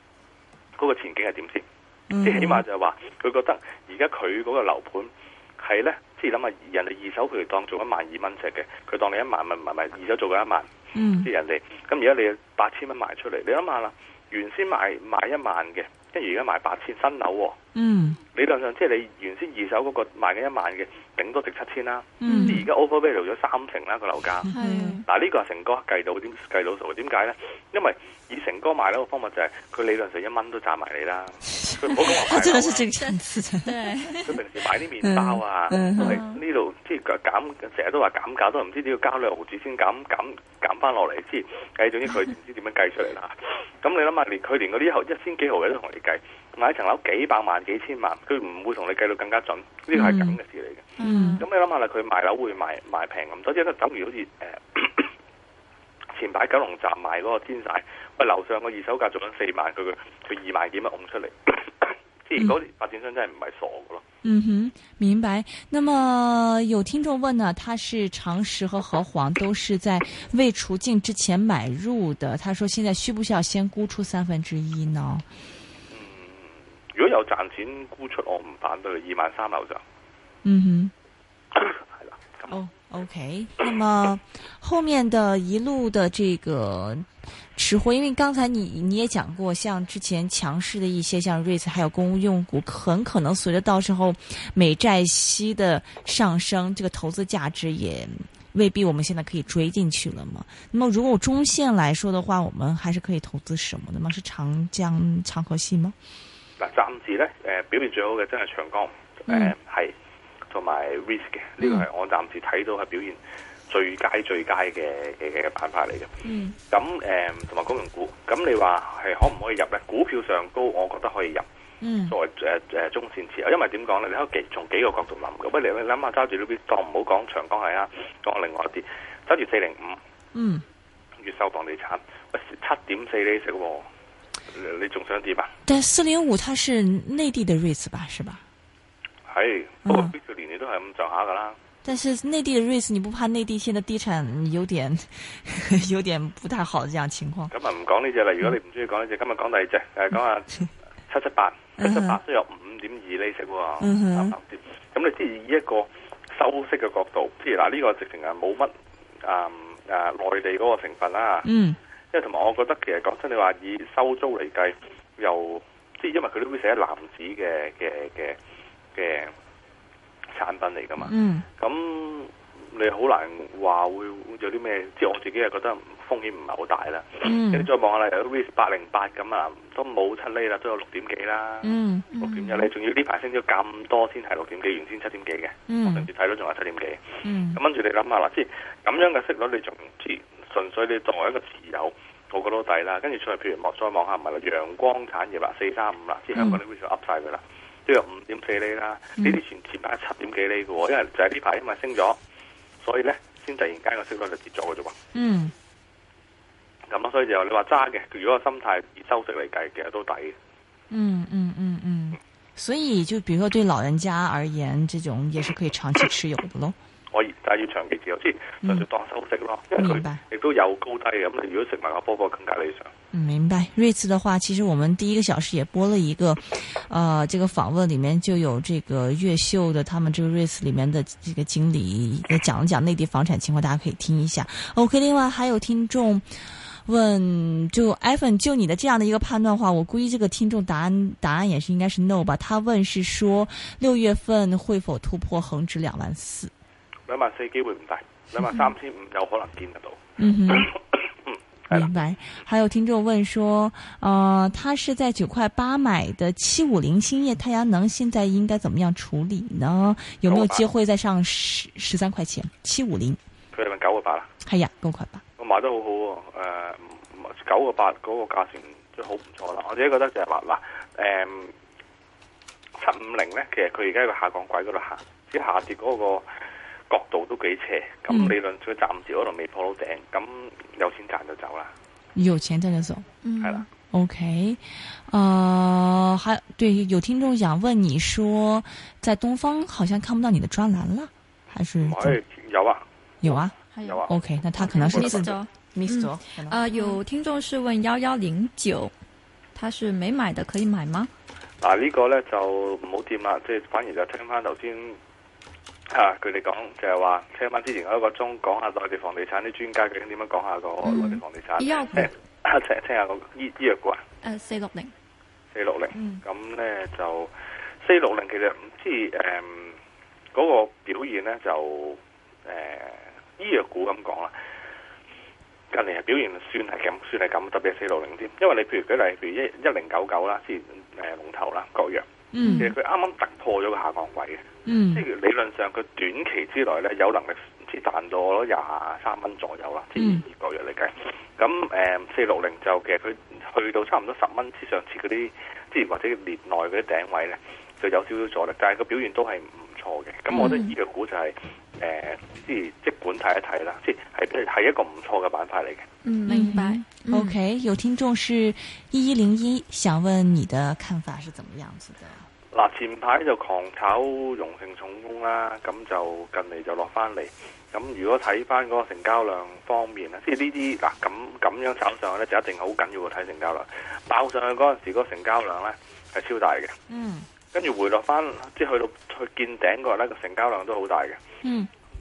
嗰、個前景係點先？嗯，即係起碼就係話，佢覺得而家佢嗰個樓盤係呢，即係諗下人哋二手佢哋當做一萬二蚊尺嘅，佢當你一萬咪咪咪二手做緊一萬，嗯即係人哋咁而家你八千蚊賣出嚟，你諗下啦，原先賣賣一萬嘅，跟住而家賣八千新樓喎，嗯理論上即係你原先二手嗰個賣緊一萬嘅，頂多值七千啦，嗯而家 overvalue 咗三成啦個樓價。係嗯嗱，呢個係成哥計到點計到數？點解呢？因為以成哥賣樓嘅方法就係佢理論上一蚊都賺埋你啦。佢唔好講話嗯他賣 真的是这樓啊啦个样子的，對，佢平時買啲麵包啊，嗯嗯因為呢度即係減，成日都話減價，都唔知點要交兩毫子先減減減翻落嚟，即係誒總之佢唔知點樣計出嚟啦。咁你諗下，連佢連嗰啲一毫一千幾毫嘅都同你計，買一層樓幾百萬幾千萬，佢唔會同你計到更加準，呢個係咁嘅事嚟嘅。嗯咁你諗下啦，佢賣樓會賣賣平咁多，即係等於好似誒、呃 前排九龍站賣嗰個天曬，喂樓上個二手價做緊四萬，佢佢佢二萬幾蚊拱出嚟，即係嗰啲發展商真係唔係傻嘅咯。嗯哼，明白。那么有听众问呢，他是常识和和黄都是在未除净之前买入的，他说现在需不需要先沽出三分之一呢？如果有賺錢沽出，我唔反對二萬三樓 上。嗯哼。係啦，咁哦、o k 那么后面的一路的这个持货，因为刚才你你也讲过，像之前强势的一些像瑞斯还有公用股，很可能随着到时候美债息的上升，这个投资价值也未必我们现在可以追进去了嘛。那么如果中线来说的话，我们还是可以投资什么的吗？是长江长河系吗？嗱，暫時咧，誒、表現最好嘅真係長江，誒、嗯係同埋 risk 嘅，呢個係我暫時睇到係表現最佳最佳嘅嘅嘅嘅板塊嚟嘅。嗯，咁誒同埋公用股，咁你話係可唔可以入咧？股票上高，我覺得可以入。嗯作為誒誒中線持有，因為點講咧？你喺幾從幾個角度諗嘅。不如你你諗下揸住呢邊，當唔好講長江係啊，講另外一啲，揸住四零五。嗯，越秀房地產，喂七點四厘息喎，你你仲想點啊？但四零五它是内地的瑞斯吧，是吧？係，不過嗯必 i 年年都係咁上下噶啦。但是内地的瑞斯，你不怕内地现在地产有点 有点不太好的这样情况？咁啊唔講呢只啦，如果你唔中意講呢只，今日講第二隻，嗯誒講下七七八，七七八都有五點二厘息喎，嗯哼啱唔啱先咁你即係以一個收息嘅角度，即係嗱呢個直情係冇乜啊啊內地嗰個成分啦。嗯因為同埋我覺得其實講真，你話以收租嚟計，又即係因為佢都會寫男子嘅嘅嘅嘅產品嚟噶嘛，嗯咁你好難話會有啲咩，即係我自己係覺得風險唔係好大啦。你嗯再望下啦，有 r i s 八零八咁啊，都冇七厘啦，都有六點幾啦，嗯六點一厘，仲要呢排升咗咁多先係六點幾，原先七點幾嘅，我甚嗯至睇到仲係七點幾。嗯咁跟住你諗下啦，即係咁樣嘅息率，你仲即係純粹你作為一個持有，我覺得都抵啦。跟住再譬如望再望下，唔係啦，陽光產業啦，四三五啦，即係香港呢邊就 up 晒佢啦，都有五點四厘啦。嗯呢啲前前排七點幾厘嘅喎，因為就係呢排因為升咗，所以咧先突然間個息率就跌咗嘅啫喎。嗯咁啊所以就你話揸嘅，如果個心態以收息嚟計，其實都抵嘅。嗯嗯嗯嗯，所以就比如说对老人家而言，这种也是可以长期持有的喽。可以，但係要長期持有，即係純粹當收息咯，因為明白佢亦都有高低嘅。咁你如果食埋個波波更加理想。嗯，明白。瑞慈的话，其实我们第一个小时也播了一个，呃，这个访问里面就有这个越秀的他们这个瑞慈里面的这个经理也讲了讲内地房产情况，大家可以听一下。OK，另外还有听众问，就 iPhone 就你的这样的一个判断的话，我估计这个听众答案答案也是应该是 no 吧？他问是说六月份会否突破恒指两万四？兩萬四機會唔大，兩萬三千五有可能見得到。嗯哼。係啦明白。还有听众问说，呃，他是在九块八买的七五零兴业太阳能，现在应该怎么样处理呢？有没有机会再上十十三块钱？七五零，佢哋問九個八啦，係啊，高概吧。我買得好好喎，誒唔唔九個八嗰個價錢即係好唔錯啦。我自己覺得就係話嗱，誒七五零咧，其實佢而家喺個下降軌嗰度行，即係下跌嗰個角度都幾斜，咁嗯理論佢暫時嗰度未破到頂，咁有錢賺就走啦。有錢真的走。嗯，係啦 OK，呃，还对，有听众想问你说，在东方好像看不到你的专栏了，还是唔怎么係有啊，有啊還有啊嗯？OK，那他可能是自 miss 己嗯咗。 miss 咗，可能呃，有听众是问幺幺零九，他是没买的，可以买吗？嗱、呢個咧就唔好掂啦，即係反而就聽翻頭先啊佢哋講就係話聽翻之前嗰一個鐘講下內地房地產啲專家究竟點樣講下個嗯內地房地產，醫藥股 聽啊聽聽下個醫醫藥股啊呃，四六零，四六零，嗯咁咧就四六零其實唔知誒嗰個表現咧就誒、醫藥股咁講啦。近年係表現算係咁，算係咁，特別係四六零添。因為你譬如舉例，譬如一一零九九啦，之前誒龍頭啦，國藥。嗯其實佢啱啱突破咗個下降位嘅，嗯即係理論上佢短期之內咧有能力唔知彈到我廿三蚊左右啦，即係嗯以個月嚟計。咁誒四六零就其實佢去到差唔多十蚊之上次嗰啲，之前或者年內嗰啲頂位咧，就有少少阻力，但係個表現都係唔錯嘅。咁我覺得嗯呢個股就係、誒、即係即管睇一睇啦，即係係係一個唔錯嘅板塊嚟嘅。嗯，明白。嗯 OK，有听众是一一零一，想问你的看法是怎么样子的？嗱，前排就狂炒容性重工啦，咁就近嚟就落翻嚟。咁如果睇翻嗰個成交量方面啊咧，即係呢啲嗱咁咁樣炒上去咧，就一定好緊要嘅睇成交量。爆上去嗰陣時，嗰個成交量咧係超大嘅，嗯跟住回落翻，即係去到去見頂嗰日咧，個成交量都好大嘅。嗯